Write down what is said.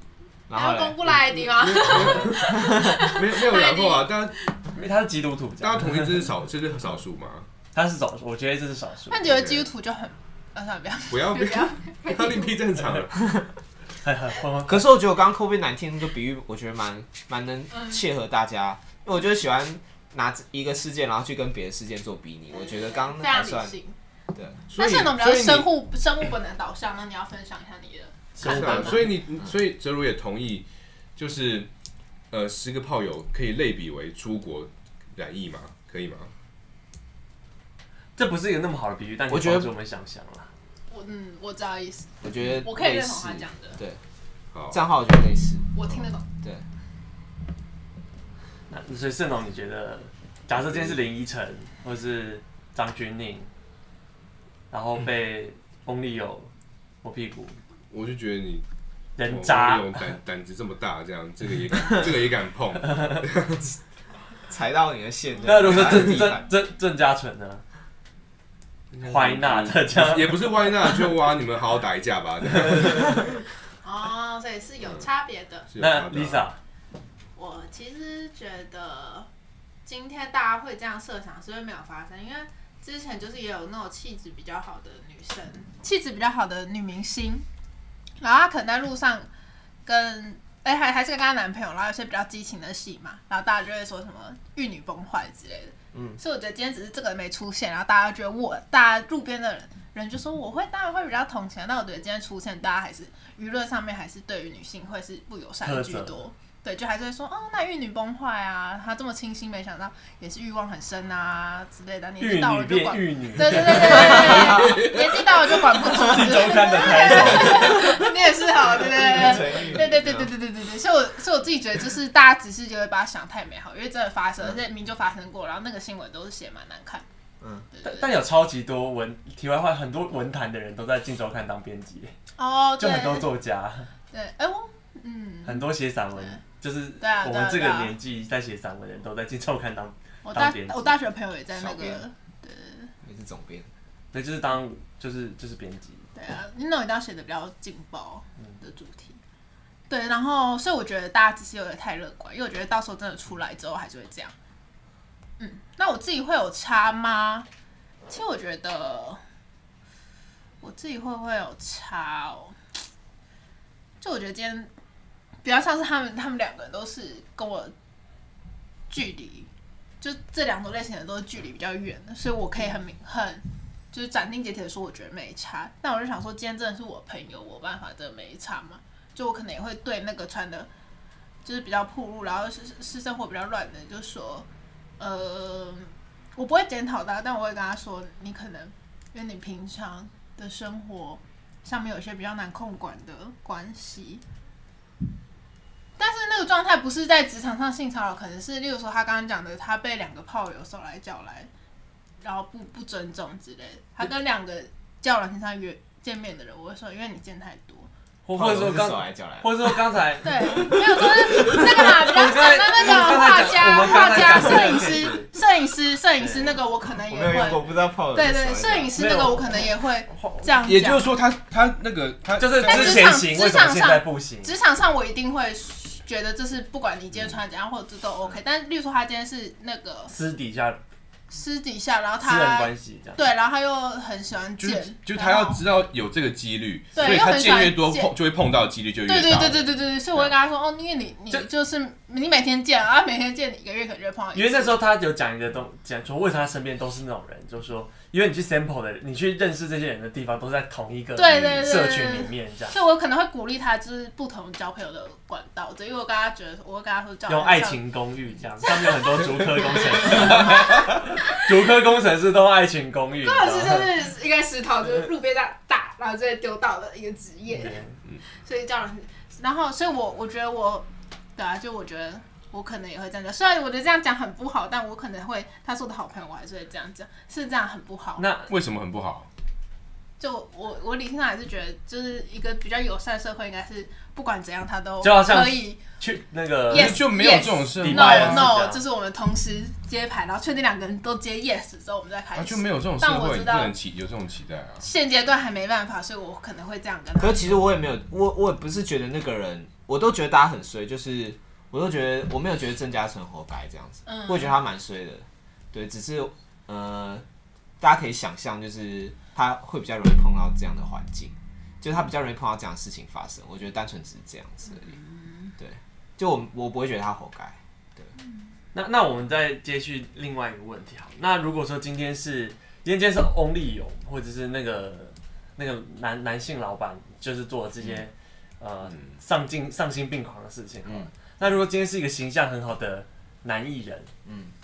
然还后要公嘞布赖迪吗？没有没有没有然后啊，大家因为他是基督徒，大家同意这是少这是少数嘛？他是少数，我觉得这是少数 那，你觉得基督徒就很，啊，算了，不要，不要不不要 要，不要另辟战场了。很很混混可是我觉得我刚刚 COVID 1 9那个比喻，我觉得蛮蛮能嗯切合大家，因为我就喜欢拿一个事件，然后去跟别的事件做比拟。我觉得刚刚非那还常算理性。对。所那以现在我们所聊以你生物生物本能导向，那你要分享一下你的看是法啊，吗？所以你所以哲如也同意，就是呃，十个炮友可以类比为出国染疫吗？可以吗？这不是一个那么好的比喻，但可以我觉得帮助我们想象了。啊我嗯，我知道意思，我觉得我可以类认同似他讲的，好，账号，我觉得类似。我听得懂。那所以盛龙，你觉得假设今天是林依晨或是张钧甯，然后被翁立友摸屁股，我就觉得你人我渣有，胆胆子这么大，这样这 个也敢，这个也敢碰，踩到你的线。那如果是郑地板郑郑郑嘉纯呢？怀纳特这样，也不是歪那，就挖你们好好打一架 吧。这样哦，所以是有差别的。是有那差的啊 Lisa 我其实觉得今天大家会这样设想，是因为没有发生，因为之前就是也有那种气质比较好的女生，气质比较好的女明星，然后她可能在路上跟哎、还还是跟她男朋友，然后有些比较激情的戏嘛，然后大家就会说什么玉女崩坏之类的。嗯，所以我觉得今天只是这个没出现，然后大家觉得我，大家路边的人人就说我会，当然会比较同情。但我觉得今天出现，大家还是舆论上面还是对于女性会是不友善的居苛多。对，就还是会说，哦，那玉女崩坏啊，她这么清新，没想到也是欲望很深啊之类的。年纪玉到女了就变管，玉女，对对对对对对对，年纪到了就管不住之是周类刊的开头，的，你也是好，对 对对对对。对对对对对对对对，所以我所以我自己觉得，就是大家只是觉得把它想太美好，因为真的发生，而且明就发生过，然后那个新闻都是写蛮难看。嗯对，对但对。但有超级多文题外话，很多文坛的人都在《镜周刊》当编辑，哦，就对很多作家，对，哎我嗯，很多写散文，就是对啊我对们啊这个对啊年纪在写散文的人都在《镜周刊》当，我当大编辑我大学朋友也在那小编个，对你是总编，对，就是当就是就是编辑。对啊，那种一定要写的比较劲爆的主题。对，然后所以我觉得大家只是有点太乐观，因为我觉得到时候真的出来之后还是会这样。嗯，那我自己会有差吗？其实我觉得我自己会不会有差哦？就我觉得今天比较像是他们，他们两个人都是跟我距离，就这两种类型的都是距离比较远的，所以我可以很明很就是斩钉截铁的说，我觉得没差。但我就想说，今天真的是我朋友，我有办法真的没差嘛？就我可能也会对那个穿的，就是比较暴露，然后是是生活比较乱的，就说，呃，我不会检讨他，但我会跟他说，你可能因为你平常的生活上面有一些比较难控管的关系。但是那个状态不是在职场上性骚扰，可能是例如说他刚刚讲的，他被两个炮友手来脚来，然后不不尊重之类的。他跟两个叫软件上约见面的人，我会说，因为你见太多。或或者说是啊手刚，来脚来，或者说刚才对，没有就是那个嘛，比较讲的那个画家、画家、摄影师、摄影师、摄影师那个，我可能我也没有用过，会。不知道泡。对对，摄影师那个我可能也会这样也就是讲。说他，他那个他就是但之职前场行，职为什么场现上在不行？职场上我一定会觉得，就是不管你今天穿怎样，或者这都 OK。但例如说他今天是那个私底下私底下，然后私人他关系这样。对，然后他又很喜欢就是见，就是他要知道有这个几率，所对以因为他很见越少多见碰就会碰到的几率就越大。对对对对对对，所以我会跟他说，哦，因为你你啊这就是你每天见，啊，每天见你一个月可能就会碰到一次。因为那时候他有讲一个东，讲说为什么他身边都是那种人，就说因为你去 sample 的人，你去认识这些人的地方都是在同一个嗯对对对对社群里面这样，所以我可能会鼓励他，就是不同交朋友的管道，对，因为我跟他觉得，我会跟他说交友用上爱， 情公寓这样，上面有很多竹科工程师， 竹科工程师都爱情公寓，或者你是知道吗就是一个石头，就是路边这样打，然后就会丢到的一个职业，所以这样，然后所以我我觉得我，对啊，就我觉得我可能也会这样讲，虽然我觉得这样讲很不好，但我可能会，他是我的好朋友，我还是会这样讲，是这样很不好。那为什么很不好？就我我理性上还是觉得，就是一个比较友善的社会，应该是不管怎样他都就好像呃可以。去那个 Yes 就没有这种事 yes，吗 no 拜拜 no，就是我们同时接牌，然后确定两个人都接 yes 之后，我们再开啊，始。就没有这种社但我会，知你不道能期有这种期待啊。现阶段还没办法，所以我可能会这样跟可他。是其实我也没有，我我也不是觉得那个人，我都觉得大家很衰，就是我都觉得我没有觉得郑嘉诚活该这样子，嗯我也觉得他蛮衰的，对，只是呃，大家可以想象，就是他会比较容易碰到这样的环境，就是他比较容易碰到这样的事情发生，我觉得单纯只是这样子而已，嗯对，就我我不会觉得他活该，那那我们再接续另外一个问题好了，那如果说今天是因为今天是 Only 有，或者是那个那个男男性老板，就是做这些、嗯呃丧尽丧心病狂的事情好了，那如果今天是一个形象很好的男艺人，嗯